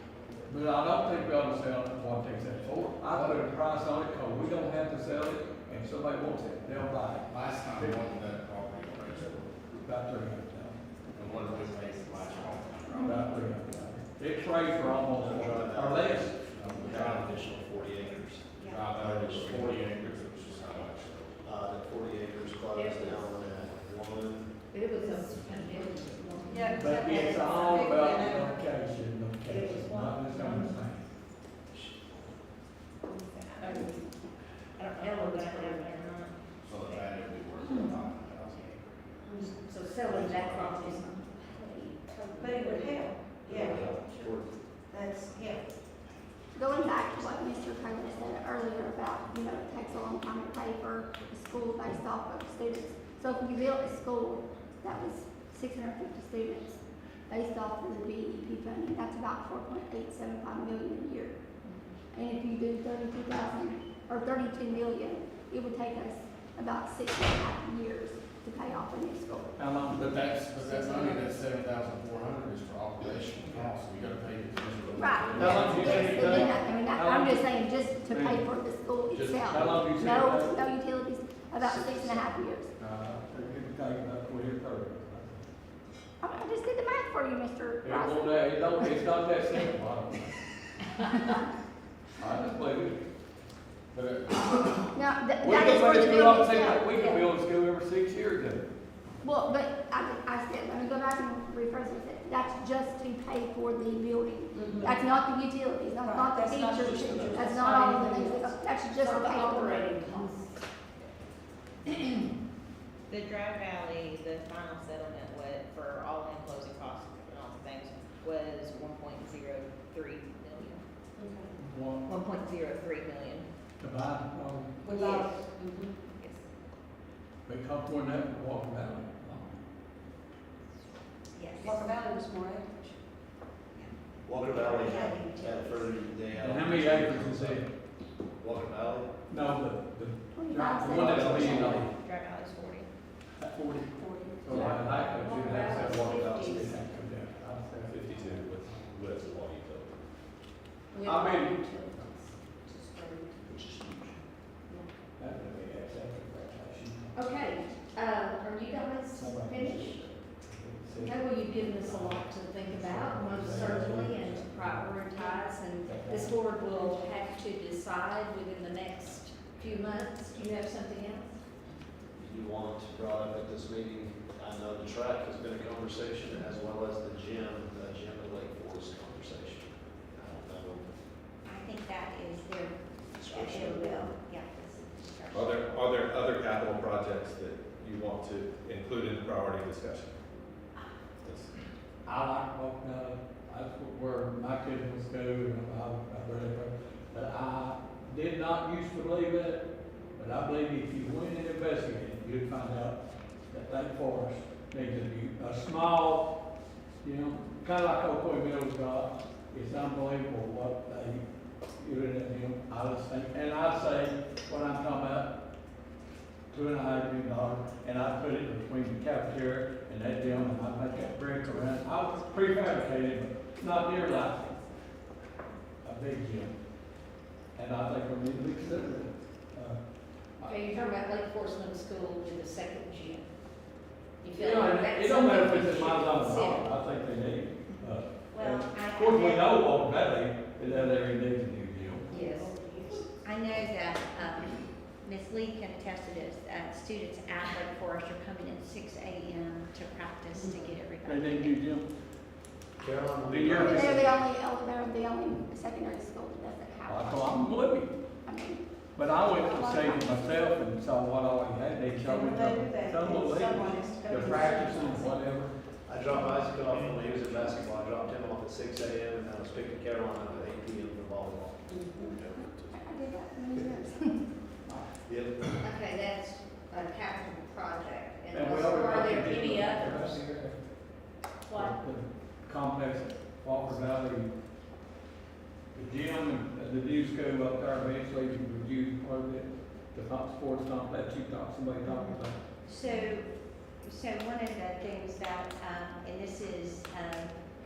But I don't think we ought to sell it before it takes that forward. I put a price on it, cause we don't have to sell it, and if somebody wants it, they'll buy it. Last time, we wanted that property appraisal, About three hundred thousand, and one of the ways last time. about three hundred thousand. It trades for almost, or less. um, We got an additional forty acres. Yeah. Drive out of this forty acres, which is how much. Uh, the forty acres closed down at one, But it was, a- and it was. Yeah, because But that it's had all big about winner. location, location, not this kind of thing. I don't know what that is. So the value would be worth about a thousand acres. Hmm. So selling that property is. But it would help, yeah, short that's, yeah. Going back to what Mr. Coleman said earlier about, you know, it takes a long time to pay for a school based off of students. So if you built a school that was six hundred fifty students based off of the BEP funding, that's about four point eight seven five million a year. And if you do thirty-two thousand, or thirty-two million, it would take us about six and a half years to pay off a new school. How long? But that's, but that money, that seven thousand four hundred is for operational costs, we gotta pay the commission. Right. How long do you Yes, think it but then takes? I- I mean, How I- long I'm do just saying, just to pay for the school Just itself. how long do you think it No, takes? no utilities, about six and a half years. Uh, it could take about twenty or thirty. I mean, I just did the math for you, Mr. It Price. won't, it don't, it's not that simple. I just believe it. But it, Now, th- We that is can build a for the building school, itself. we can build a school every six years, then. Well, but I, I said, let me go back and rephrase what I said. That's just to pay for the building. That's not the utilities, Mm-hmm. that's Right, not the that's not the teachers, teachers, that's that's not all not of the anything things. else. That's just to For the pay for it. operating costs. The Dry Valley, the final settlement was, for all enclosing costs and all the things, was one point zero three million. One, One point zero three million. to buy the property, Without, Mm-hmm. Yes. because we're never walking down Walker Valley was more acreage. Walker Valley had, had further, they it. had. And how many acres is it? Walker Valley, No, the, the, the Twenty-five one that's a million cents. dollars, Dry Valley's forty. forty. So Oh, I like that, you have that one thousand, it had to come down. I'd say fifty. fifty-two with, with the law utilities. I mean- which is huge. That would be excellent. Okay, uh, are you guys finished? I know you've given us a lot to think about, most certainly, and to prioritize, and this board will have to decide within the next few months. Do you have something else? You want to brought up at this meeting, I know the track has been a conversation as well as the gym, the gym at Lake Forest conversation. I don't know. I think that is their, description. yeah. Are there, are there other capital projects that you want to include in the priority discussion? That's- I like walking out, of- that's what- where my kids was go, and I, I really, but I did not used to believe it, but I believe if you went and investigated, you'd find out that Lake Forest needs a new, a small, you know, kinda like Oakwood Mills got, it's unbelievable what they, you know, I was thinking, and I say, what I'm talking about, two and a half million dollars, and I put it between the cafeteria and that gym, and I make that brick around. I was prefabricated, but not near like a big gym. And I think we need to consider it. Uh, I- Okay, you're talking about Lake Forest Middle School with the second gym. You You feel know, like and that's it don't matter something if we it's in my should zone at consider? all, I think they need, it. uh, Well, I. of course, we know already that that area needs a new gym. Yes. I know that, um, Ms. Lee can attest to this, uh, students at Lake Forest are coming in six AM to practice to get everybody. They need a new gym. Caroline. Do you- They're the only, ele- they're the only secondary school that doesn't I have one. thought, I'm living. I mean, But I went to save it myself and saw what all we had, they showed me the, some of the leaders, the practice and whatever. I dropped Isaac off when he was in basketball, I dropped him off at six AM and I was picking Caroline up at eight PM for volleyball. I I did that many years. Yep. Okay, that's a capital project. And we was- already Are there got the- any others? What? The Complex, at Walker Valley, the gym, and the new school up there, eventually you reduce part of it, the top sports complex, you talked, somebody talking about. So, so one of the things that, um, and this is, um,